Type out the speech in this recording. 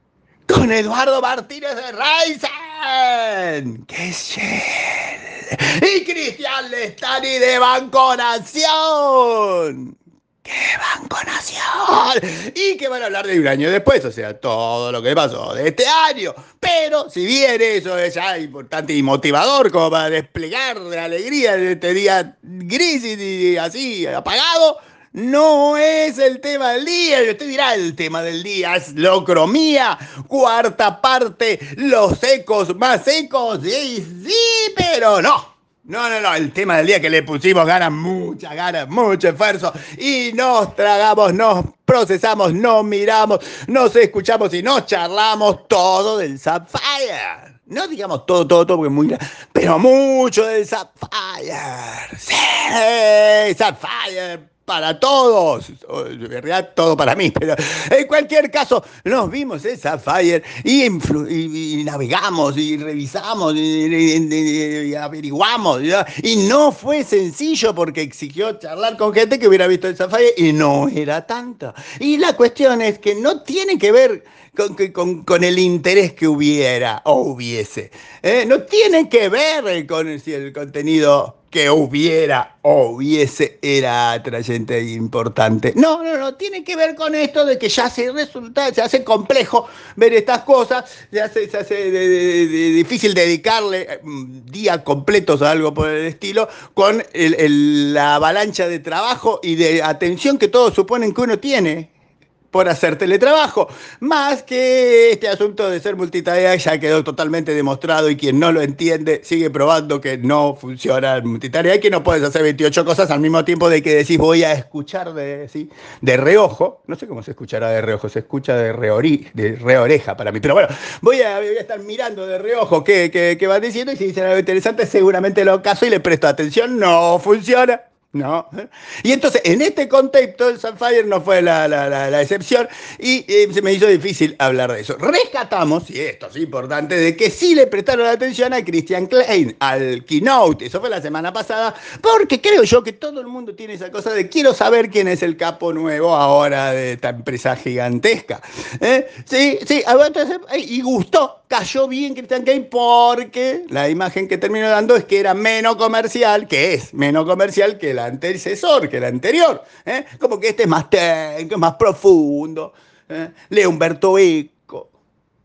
con Eduardo Martínez de Raizen, que es Shell, y Cristian Lestani de Banco Nación. ¡Qué Banco Nación! Y que van a hablar de un año después, o sea, todo lo que pasó de este año. Pero si bien eso es ya importante y motivador como para desplegar de alegría en este día gris y así apagado, no es el tema del día. Y usted dirá, el tema del día es locromía, cuarta parte, los secos más secos. Y sí, pero no. No, no, no, el tema del día que le pusimos ganas, muchas ganas, mucho esfuerzo y nos tragamos, nos procesamos, nos miramos, nos escuchamos y nos charlamos todo del Sapphire. No digamos todo, todo, todo, porque es muy gra- pero mucho del Sapphire. Sí, Sapphire para todos. O, En realidad, todo para mí, pero en cualquier caso, nos vimos en Sapphire y, influ- y- y navegamos y revisamos y, y- y- y averiguamos. ¿ya? Y no fue sencillo porque exigió charlar con gente que hubiera visto el Sapphire y no era tanto. Y la cuestión es que no tiene que ver con, que- con- con el interés que hubiera o hubiese. ¿eh? No tiene que ver eh, con el- si el contenido que hubiera o hubiese era atrayente e importante. No, no, no, tiene que ver con esto de que ya se resulta, se hace complejo ver estas cosas, se hace, se hace de- de- de- difícil dedicarle eh, mm, días completos a algo por el estilo, con el- el- la avalancha de trabajo y de atención que todos suponen que uno tiene por hacer teletrabajo. Más que este asunto de ser multitarea ya quedó totalmente demostrado y quien no lo entiende sigue probando que no funciona el multitarea, que no puedes hacer 28 cosas al mismo tiempo de que decís voy a escuchar de, ¿sí? de reojo, no sé cómo se escuchará de reojo, se escucha de, reori, de reoreja para mí, pero bueno, voy a, voy a estar mirando de reojo qué, qué, qué van diciendo y si dicen algo interesante seguramente lo caso y le presto atención, no funciona. No. Y entonces, en este contexto, el Sunfire no fue la, la- la- la excepción y eh, se me hizo difícil hablar de eso. Rescatamos, y esto es importante, de que sí le prestaron atención a Christian Klein, al keynote. Eso fue la semana pasada, porque creo yo que todo el mundo tiene esa cosa de quiero saber quién es el capo nuevo ahora de esta empresa gigantesca. ¿Eh? Sí, sí, a ver, entonces, eh, y gustó, cayó bien Christian Klein porque la imagen que terminó dando es que era menos comercial, que es menos comercial que el antecesor, que el anterior. ¿eh? Como que este es más técnico, es más profundo. ¿eh? Lee Humberto Eco,